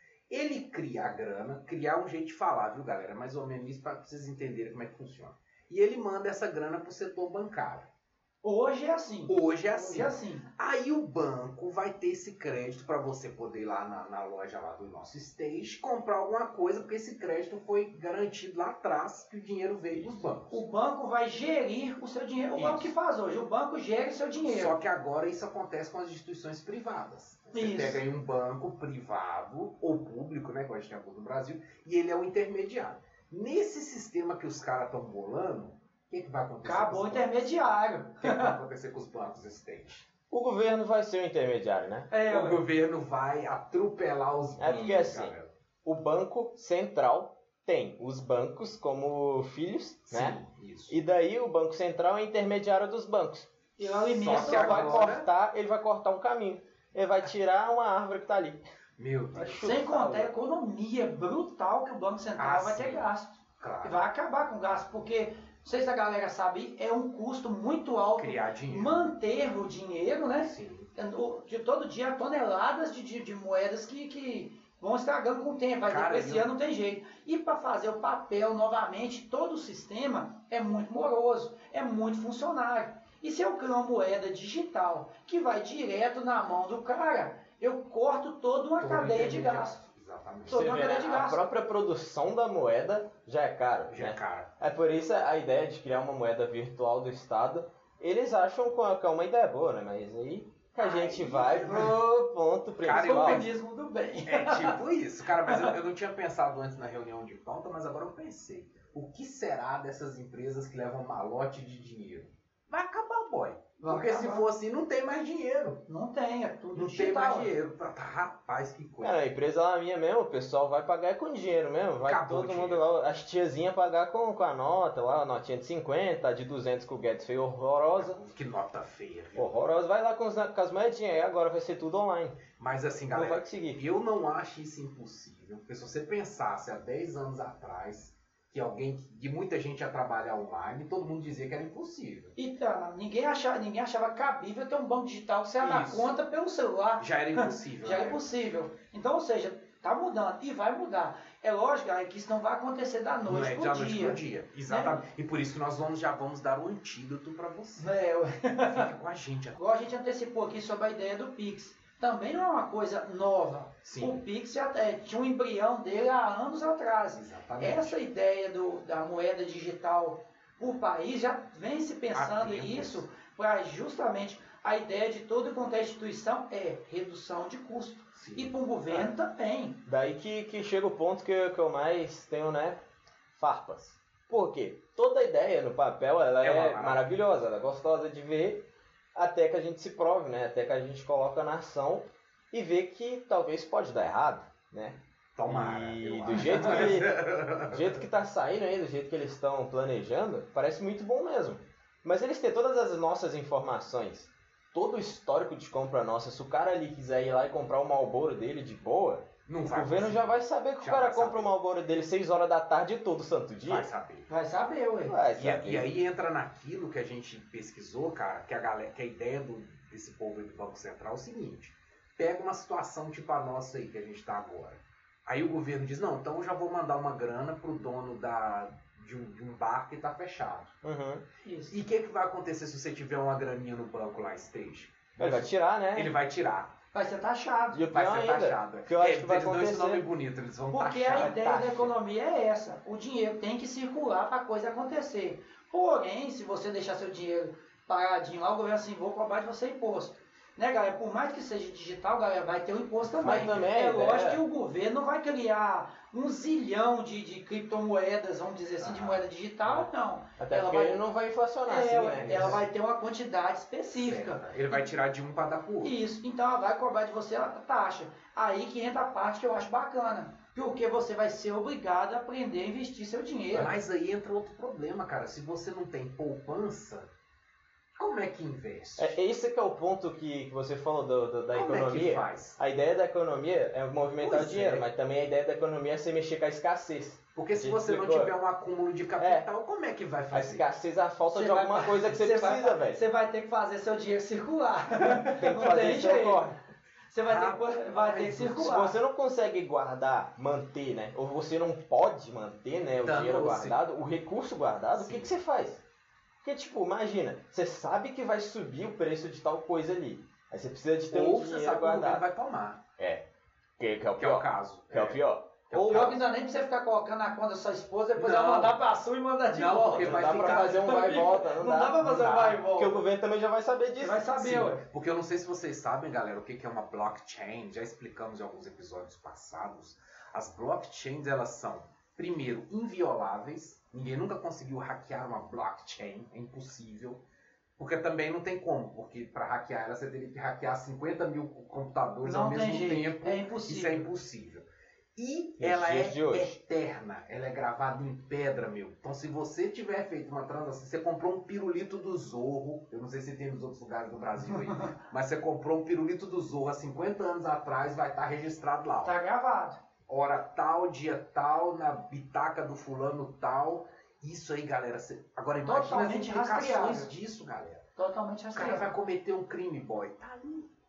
Ele cria a grana, criar um jeito de falar, viu, galera? Mais ou menos isso para vocês entenderem como é que funciona. E ele manda essa grana pro setor bancário. Hoje é assim. Hoje é assim. Hoje é assim. Aí o banco vai ter esse crédito para você poder ir lá na, na loja lá do nosso stage comprar alguma coisa, porque esse crédito foi garantido lá atrás que o dinheiro veio dos bancos. O banco vai gerir o seu dinheiro. O banco Isso. que faz hoje, o banco gere o seu dinheiro. Só que agora isso acontece com as instituições privadas. Você Isso. pega aí um banco privado ou público, né, que a gente tem alguns no Brasil, e ele é o intermediário. Nesse sistema que os caras estão bolando, o que, que vai acontecer? Acabou o com os bancos? intermediário. O que, que vai acontecer com os bancos existentes? O governo vai ser o intermediário, né? É, o ué. governo vai atropelar os bancos. É porque assim, galera. O Banco Central tem os bancos como filhos, né? Sim, isso. E daí o Banco Central é intermediário dos bancos. e lá limita Só Só que vai um agora- cortar, ele vai cortar um caminho. Ele vai tirar uma árvore que tá ali. Meu Vai Deus, chutar Sem contar a outra. economia brutal que o Banco Central Ah, vai ter sim. gasto. claro. Vai acabar com o gasto, porque, não sei se a galera sabe, é um custo muito alto Criar dinheiro. assim, manter o dinheiro, né? Sim. O- De todo dia, toneladas de, de, de moedas que, que vão estragando com o tempo. Aí Cara, depois esse eu- ano não tem jeito. E para fazer o papel novamente, todo o sistema é muito moroso, é muito funcionário. E se eu crio uma moeda digital que vai direto na mão do cara, eu corto toda uma Todo cadeia de intermediário. gasto. Exatamente. Todo- Você uma vê, né? grande A gasto. própria produção da moeda já é caro, Já é né? caro. É por isso a ideia de criar uma moeda virtual do Estado, eles acham que é- que é uma ideia boa, né? Mas aí que a gente Aí- vai pro ponto Cara, eu principal. Comunismo é um do bem. É tipo isso, cara, mas eu, eu não tinha pensado antes na reunião de pauta, mas agora eu pensei. O que será dessas empresas que levam malote de dinheiro? Vai acabar, boy. Porque se for assim, não tem mais dinheiro. Não tem, é tudo Não tem digital. mais dinheiro. Tá, tá, Rapaz, que coisa. Cara, a empresa lá é minha mesmo, o pessoal vai pagar com dinheiro mesmo. Vai Acabou todo o mundo dinheiro. lá, as tiazinhas pagar com, com a nota lá, a notinha de 50, a de 200 que o Guedes fez horrorosa. Que nota feia, viu? Horrorosa, vai lá com, os, com as moedinhas, aí agora vai ser tudo online. Mas assim, Não vai galera, conseguir. eu não acho isso impossível. Porque se você pensasse há 10 anos atrás que alguém, que muita gente ia trabalhar online, todo mundo dizia que era impossível. Então, ninguém achava, ninguém achava cabível ter um banco digital que você dá Isso. conta pelo celular. Já era impossível. Já é né? possível. Então, ou seja, tá mudando e vai mudar. É lógico galera, que isso não vai acontecer da Não noite é pro da noite dia. pro dia. Exatamente. E por isso que nós vamos, já vamos dar um antídoto pra você. É, eu- Fique com a gente. igual a gente antecipou aqui sobre a ideia do Pix. Também não é uma coisa nova. Sim. O Pix já é, tinha um embrião dele há anos atrás. Exatamente. Essa ideia do, da moeda digital por país já vem se pensando Há tempos. isso para justamente a ideia de toda e qualquer instituição é redução de custo. Sim. E para o governo Tá. também. Daí que, que chega o ponto que, eu- que eu mais tenho, né? Farpas. Por quê? Toda ideia no papel ela É é, uma maravilha. maravilhosa, ela é gostosa de ver, até que a gente se prove, né? Até que a gente coloca na ação e vê que talvez pode dar errado, né? Tomara. E eu do acho. jeito Do jeito que tá saindo aí, do jeito que eles estão planejando, parece muito bom mesmo. Mas eles têm todas as nossas informações, todo o histórico de compra nossa. Se o cara ali quiser ir lá e comprar o Malboro dele de boa, Não o vai. governo já vai saber que Já o cara vai compra saber. o Malboro dele 6 horas da tarde todo santo dia. Vai saber. Vai saber, ué. Vai E, a- saber. e aí entra naquilo que a gente pesquisou, cara, que a, galera, que a ideia do- desse povo aí do Banco Central é o seguinte: pega uma situação tipo a nossa aí que a gente tá agora. Aí o governo diz: não, então eu já vou mandar uma grana pro dono da, de, um, de um bar que tá fechado. Uhum. Isso. E o que, que vai acontecer se você tiver uma graninha no banco lá, Stage? Ele vai tirar, né? Ele vai tirar. Vai ser taxado. E o Vai pior ser ainda, taxado. que eu acho É, que vai eles dão esse nome acontecer. bonito, eles tá vão Porque taxar. a ideia taxa. da economia é essa. O dinheiro tem que circular para a coisa acontecer. Porém, se você deixar seu dinheiro paradinho lá, o governo assim, vou cobrar de você imposto. Né, galera? Por mais que seja digital, galera, vai ter o imposto também. Mas também, é né? lógico que o governo não vai criar um zilhão de, de criptomoedas, vamos dizer assim, de Ah. moeda digital, não. Até ela porque vai- ele não vai inflacionar É, assim, ela, né? ela vai ter uma quantidade é específica. Certo. Ele vai tirar de um para dar pro outro. Isso, então ela vai cobrar de você a taxa. Aí que entra a parte que eu acho bacana. Porque você vai ser obrigado a aprender a investir seu dinheiro. É, Mas aí entra outro problema, cara. Se você não tem poupança, como é que investe? É, esse que é o ponto que, que você falou do- do- da como é que economia. faz? A ideia da economia é movimentar Pois o dinheiro, é. mas também a ideia da economia é você mexer com a escassez. Porque se você não Explicou. tiver um acúmulo de capital, como é que vai A fazer? escassez, a falta de alguma coisa que você precisa, vai, velho. Você vai ter que fazer seu dinheiro circular. Tem que não fazer tem isso jeito. agora. Você vai ter, que- vai ter que Rapaz, se Se circular. você não consegue guardar, manter, né? Ou você não pode manter, né? O Tá, dinheiro ou guardado, o recurso guardado, o que, Sim. que você faz? Porque, tipo, imagina, você sabe que vai subir o preço de tal coisa ali. Aí você precisa de ter um Ou você dinheiro sabe é que o governo guardado. vai tomar, Que, que é o que é o pior. caso. Que é o pior. Ou Ou pior que não dá nem pra você ficar colocando na conta da sua esposa, depois Não. ela mandar pra sua e mandar de Não, volta. porque não vai dá pra ficar- fazer um vai e volta. Não, Não dá pra fazer um dá. vai e volta. Porque o governo também já vai saber Você disso. vai saber, Sim. ué. Porque eu não sei se vocês sabem, galera, o que que é uma blockchain. Já explicamos em alguns episódios passados. As blockchains, elas são, primeiro, invioláveis. Ninguém nunca conseguiu hackear uma blockchain. É impossível. Porque também não tem como. Porque para hackear ela, você teria que hackear 50 mil computadores ao Não tem mesmo jeito. tempo. Isso é É impossível. impossível. E Nos ela é dias de hoje. eterna, ela é gravada em pedra, meu. Então, se você tiver feito uma transação, você comprou um pirulito do Zorro, eu não sei se tem nos outros lugares do Brasil aí, mas você comprou um pirulito do Zorro há 50 anos atrás, vai estar registrado lá. ó. Tá gravado. Hora tal, dia tal, na bitaca do fulano tal. Isso aí, galera. Você... Agora imagina Totalmente as implicações rastreável. disso, galera. Totalmente O cara rastreado. vai cometer um crime, boy. Tá ali.